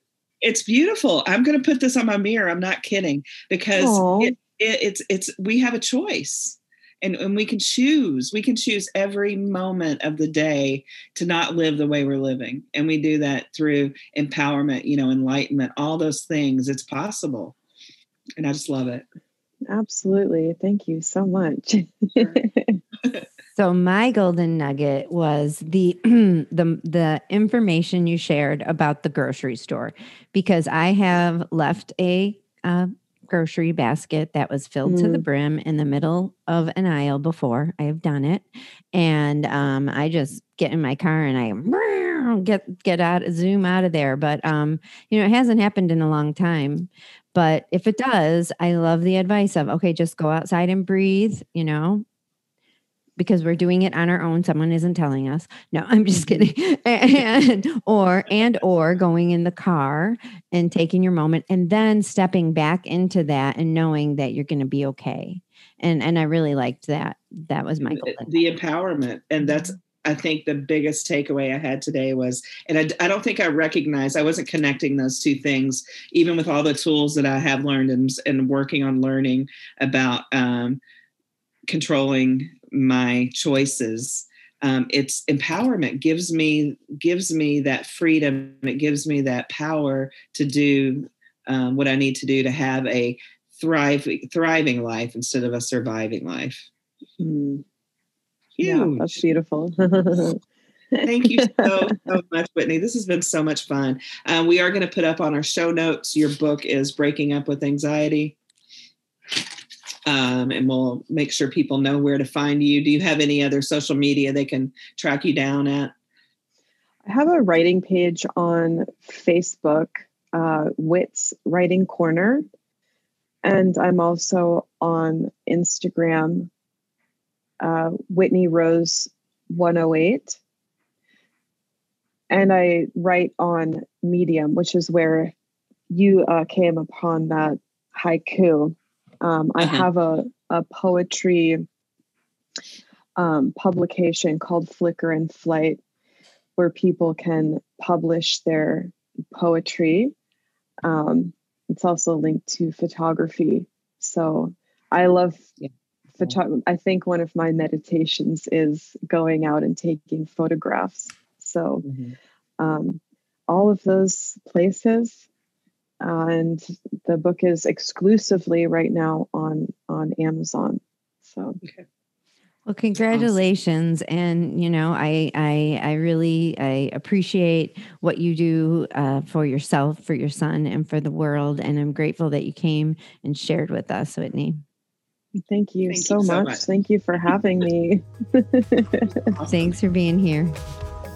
it's beautiful. I'm going to put this on my mirror. I'm not kidding because it, it, it's it's we have a choice. And, and we can choose. We can choose every moment of the day to not live the way we're living. And we do that through empowerment, you know, enlightenment, all those things. It's possible. And I just love it. Absolutely. Thank you so much. So my golden nugget was the the the information you shared about the grocery store because I have left a uh, grocery basket that was filled to the Mm. brim in the middle of an aisle before. I have done it, and um, I just get in my car and I get get out of zoom out of there but um you know it hasn't happened in a long time but if it does i love the advice of okay just go outside and breathe you know because we're doing it on our own. Someone isn't telling us. No i'm just Mm-hmm. kidding. And or and or going in the car and taking your moment and then stepping back into that and knowing that you're going to be okay. And and i really liked that. That was my the, the empowerment. And that's i think the biggest takeaway i had today was and I, I don't think i recognized i wasn't connecting those two things even with all the tools that i have learned and, and working on learning about um, controlling my choices um, it's empowerment gives me gives me that freedom it gives me that power to do um, what i need to do to have a thriving thriving life instead of a surviving life Mm, Huge. yeah, that's beautiful. Thank you so, so much, Whitney. This has been so much fun. Um, we are going to put up on our show notes. Your book is Breaking Up with Anxiety. Um, and we'll make sure people know where to find you. Do you have any other social media they can track you down at? I have a writing page on Facebook, uh, Wits Writing Corner. And I'm also on Instagram, uh, Whitney Rose 108. And I write on Medium, which is where you uh, came upon that haiku. Um, I Uh-huh. have a, a poetry um, publication called Flicker and Flight where people can publish their poetry. Um, it's also linked to photography. So I love Yeah. photo. I think one of my meditations is going out and taking photographs. So um, all of those places, uh, and the book is exclusively right now on on Amazon. So Well, congratulations, and you know, I I I really I appreciate what you do uh, for yourself, for your son, and for the world, and I'm grateful that you came and shared with us, Whitney. thank you, Thank you so, so much. much. Thank you for having me. Thanks for being here.